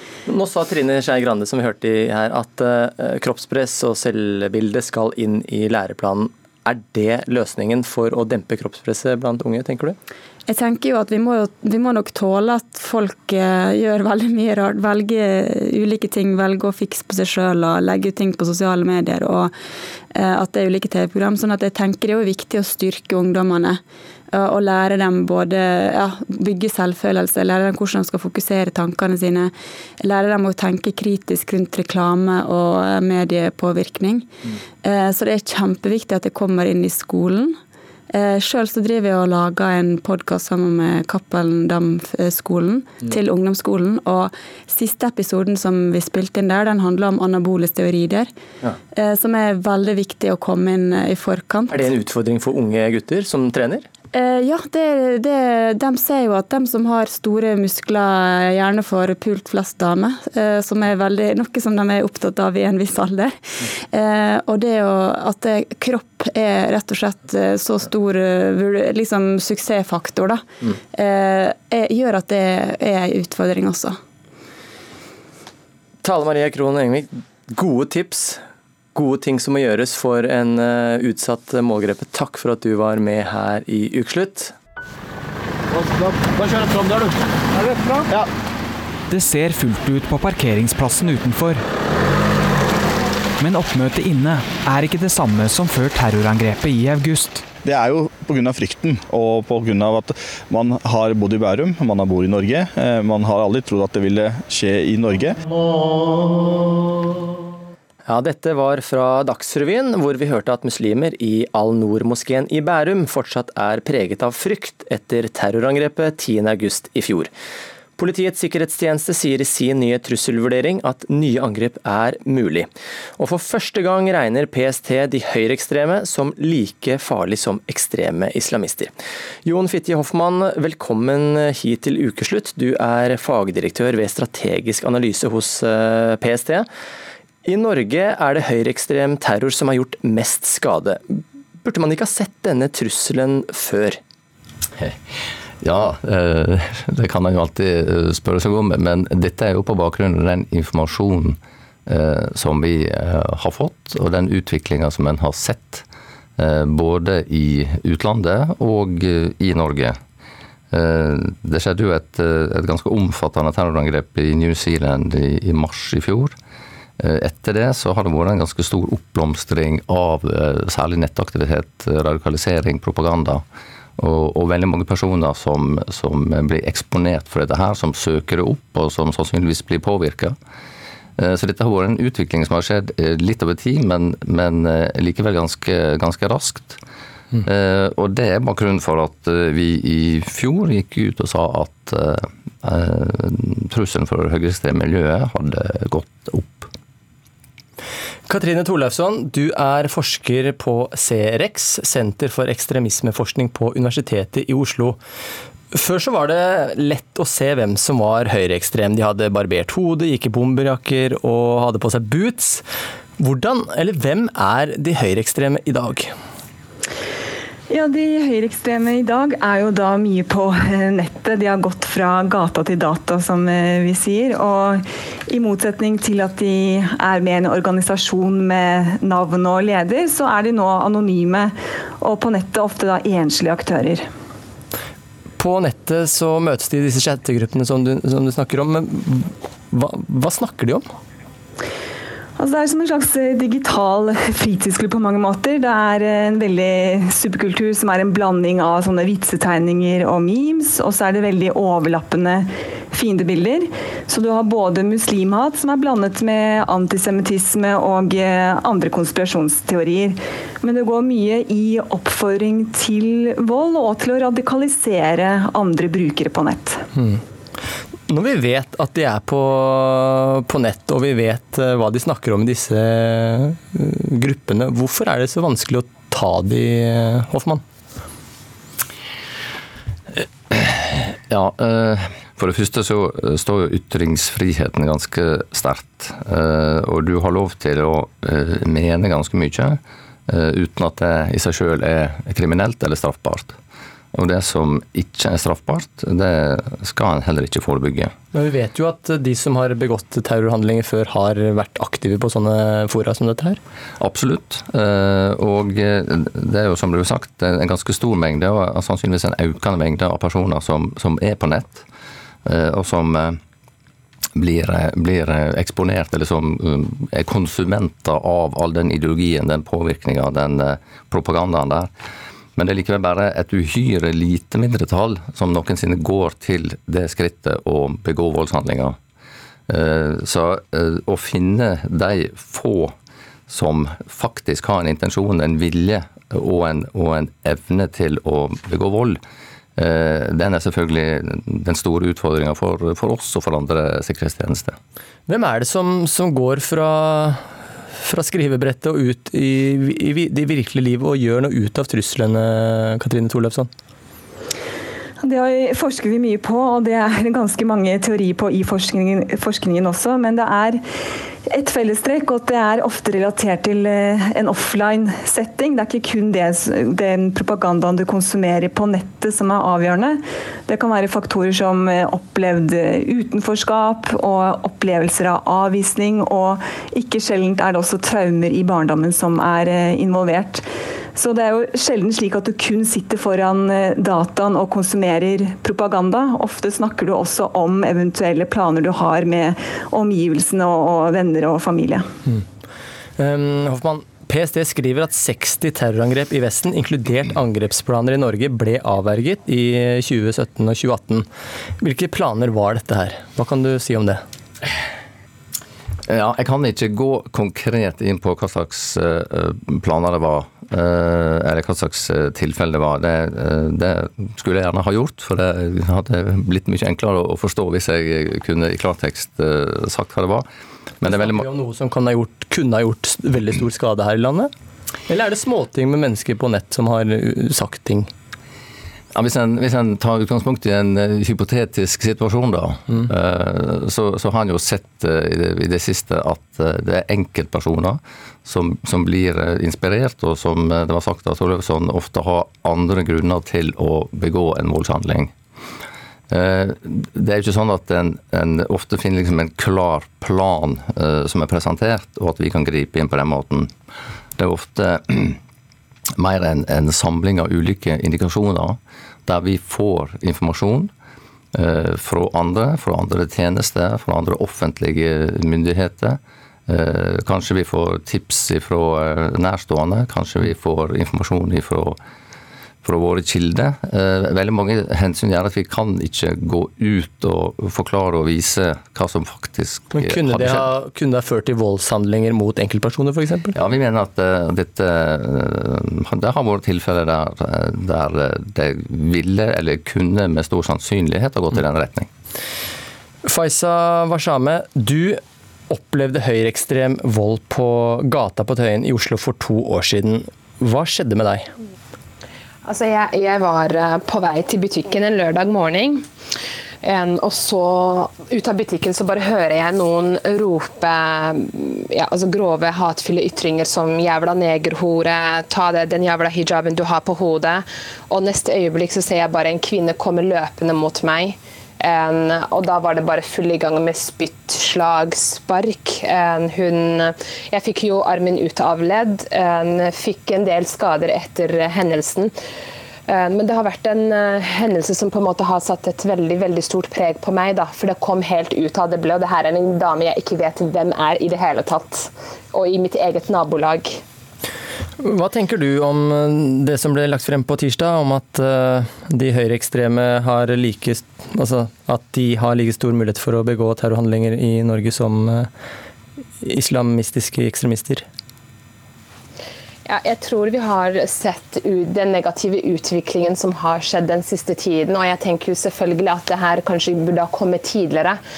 Nå sa Trine Skei Grande som vi hørte her, at eh, kroppspress og selvbilde skal inn i læreplanen. Er det løsningen for å dempe kroppspresset blant unge, tenker du? jeg tenker jo at vi må, vi må nok tåle at folk uh, gjør veldig mye rart. Velger ulike ting, velger å fikse på seg sjøl og legge ut ting på sosiale medier. Og at det er ulike TV-program. sånn at jeg tenker det er jo viktig å styrke ungdommene. Og lære dem både ja, bygge selvfølelse, lære dem hvordan de skal fokusere tankene sine. Lære dem å tenke kritisk rundt reklame og mediepåvirkning. Mm. Så det er kjempeviktig at det kommer inn i skolen. Eh, Sjøl driver jeg og lager en podkast sammen med Cappelen Dam-skolen mm. til ungdomsskolen. Og siste episoden som vi spilte inn der, den handler om anabole steorider. Ja. Eh, som er veldig viktig å komme inn i forkant. Er det en utfordring for unge gutter som trener? Eh, ja, det, det, de ser jo at de som har store muskler, gjerne får pult flest damer. Eh, som er veldig, noe som de er opptatt av i en viss alder. Eh, og det å, at kropp er rett og slett så stor liksom, suksessfaktor, da, mm. gjør at det er en utfordring også. Tale Marie Krohn Engvik, gode tips gode ting som må gjøres for en uh, utsatt målgruppe. Takk for at du var med her i Ukeslutt. Det ser fullt ut på parkeringsplassen utenfor. Men oppmøtet inne er ikke det samme som før terrorangrepet i august. Det er jo pga. frykten og pga. at man har bodd i Bærum, man har bodd i Norge. Eh, man har aldri trodd at det ville skje i Norge. Ja, dette var fra Dagsrevyen, hvor vi hørte at muslimer i Al-Noor-moskeen i Bærum fortsatt er preget av frykt etter terrorangrepet 10.8 i fjor. Politiets sikkerhetstjeneste sier i sin nye trusselvurdering at nye angrep er mulig. Og for første gang regner PST de høyreekstreme som like farlig som ekstreme islamister. Jon Fitje Hoffmann, velkommen hit til ukeslutt. Du er fagdirektør ved strategisk analyse hos eh, PST. I Norge er det høyreekstrem terror som har gjort mest skade. Burde man ikke ha sett denne trusselen før? Ja, eh, det kan man jo alltid eh, spørre seg om. Men dette er jo på bakgrunn av den informasjonen eh, som vi har fått, og den utviklinga som en har sett. Både i utlandet og i Norge. Det skjedde jo et, et ganske omfattende terrorangrep i New Zealand i, i mars i fjor. Eh, etter det så har det vært en ganske stor oppblomstring av eh, særlig nettaktivitet, radikalisering, propaganda. Og, og veldig mange personer som, som, blir eksponert for dette her, som søker det opp, og som sannsynligvis blir påvirka. Eh, så dette har vært en utvikling som har skjedd litt over tid, men, men likevel ganske, ganske raskt. Mm. Og det er bakgrunnen for at vi i fjor gikk ut og sa at trusselen for høyreekstreme miljøet hadde gått opp. Katrine Torleifsson, du er forsker på CREX, Senter for ekstremismeforskning på Universitetet i Oslo. Før så var det lett å se hvem som var høyreekstrem. De hadde barbert hode, gikk i bomberjakker og hadde på seg boots. Hvordan, eller hvem er de høyreekstreme i dag? Ja, De høyreekstreme i dag er jo da mye på eh, nettet. De har gått fra gata til data, som eh, vi sier. Og i motsetning til at de er med en organisasjon med navn og leder, så er de nå anonyme, og på nettet ofte da enslige aktører. På nettet så møtes de i disse chattegruppene som som du snakker om. Men hva, hva snakker de om? Altså det er som en slags eh, digital fritidsklubb på mange måter. Det er eh, en veldig superkultur som er en blanding av sånne vitsetegninger og memes. Og så er det veldig overlappende fiendebilder. Så du har både muslimhat, som er blandet med antisemittisme og eh, andre konspirasjonsteorier. Men det går mye i oppfordring til vold og til å radikalisere andre brukere på nett. Hmm. Når vi vet at de er på, på, nett, og vi vet eh, hva de snakker om i disse eh, gruppene, hvorfor er det så vanskelig å ta de, Hoffmann? Ja, eh, for det første så står jo ytringsfriheten ganske sterkt. Og du har lov til å mene ganske mye uten at det i seg sjøl er kriminelt eller straffbart. Og det som ikke er straffbart, det skal en heller ikke forebygge. Men vi vet jo at de som har begått terrorhandlinger før, har vært aktive på sånne fora som dette her? Absolutt. Eh, og det er jo som det ble sagt en ganske stor mengde, og sannsynligvis en økende mengde av personer som, som er på nett, eh, og som blir, blir, eksponert, eller som er konsumenter av all den ideologien, den påvirkninga, den propagandaen der. Men det er likevel bare et uhyre lite mindretall som noensinne går til det skrittet å begå voldshandlinger. Eh, så eh, å finne de få som faktisk har en intensjon, en vilje og en, og en evne til å begå vold, eh, den er selvfølgelig den store utfordringa for, for, oss og for andre sikkerhetstjenester. Hvem er det som, som går fra fra skrivebrettet og ut i, i, det virkelige livet og gjør noe ut av truslene, Katrine Thorløfsson? Det forsker vi mye på, og det er ganske mange teorier på i forskningen, forskningen også. Men det er et fellestrekk, og det er ofte relatert til eh, en offline setting. Det er ikke kun det, den propagandaen du konsumerer på nettet som er avgjørende. Det kan være faktorer som eh, opplevd utenforskap og opplevelser av avvisning, og ikke sjeldent er det også traumer i barndommen som er eh, involvert. Så det er jo sjelden slik at du kun sitter foran eh, dataen og konsumerer propaganda. Ofte snakker du også om eventuelle planer du har med omgivelsene og, venner og familie. Mm. Um, Hoffmann, PST skriver at 60 terrorangrep i Vesten, inkludert angrepsplaner i Norge, ble avverget i 2017 og 2018. Hvilke planer var dette her? Hva kan du si om det? Ja, jeg kan ikke gå konkret inn på hva slags eh, planer det var. Eh, eller hva slags eh, tilfelle det var. Det, det, skulle jeg gjerne ha gjort, for det hadde blitt mye enklere å forstå hvis jeg kunne i klartekst sagt hva det var. Men det er veldig... om noe som ha gjort, kunne ha gjort veldig stor skade her i landet? Eller er det småting med mennesker på nett som har sagt ting? Ja, hvis, en, hvis en tar utgangspunkt i en uh, hypotetisk situasjon, da, mm. uh, så, så, har en jo sett uh, i, det, i, det, siste at det er enkeltpersoner som, som blir inspirert, og som det var sagt at Torløvsson, ofte har andre grunner til å begå en voldshandling. Det er jo ikke sånn at en, en ofte finner liksom en klar plan som er presentert, og at vi kan gripe inn på den måten. Det er ofte mer en, en samling av ulike indikasjoner, der vi får informasjon uh, fra andre, fra andre tjenester, fra andre offentlige myndigheter. Uh, kanskje vi får tips fra eh, nærstående, kanskje vi får informasjon fra fra våre kilder. Eh, veldig mange hensyn gjør at vi kan ikke gå ut og forklare og vise hva som faktisk Men kunne hadde skjedd. Ha, kunne det ha ført til voldshandlinger mot enkeltpersoner f.eks.? Ja, vi mener at uh, dette uh, Det har vært tilfeller der, der det ville eller kunne med stor sannsynlighet ha gått i den retning. Faisa Washame, du opplevde høyreekstrem vold på gata på Tøyen i Oslo for to år siden. Hva skjedde med deg? Altså, jeg, jeg, var eh, på vei til butikken en lørdag morgen. og så ut av butikken så bare hører jeg noen rope ja, altså grove, hatefulle ytringer som 'jævla negerhore', 'ta det, den jævla hijaben du har på hodet'. Og neste øyeblikk så ser jeg bare en kvinne komme løpende mot meg. En, og da var det bare full i gang med spytt, slag, spark. En, hun, jeg fikk jo armen ut av ledd, en, fikk en del skader etter hendelsen. Men det har vært en uh, hendelse som på en måte har satt et veldig veldig stort preg på meg. Da, for det kom helt ut av det blå. Det her er en dame jeg ikke vet hvem er i det hele tatt. Og i mitt eget nabolag. Hva tenker du om eh, det som ble lagt frem på tirsdag, om at eh, de høyreekstreme har like Altså har like stor mulighet for å begå terrorhandlinger i Norge som eh, islamistiske ekstremister? Ja, jeg tror vi har sett den negative utviklingen som har skjedd den siste tiden. Og jeg tenker jo selvfølgelig at det her kanskje burde ha kommet tidligere.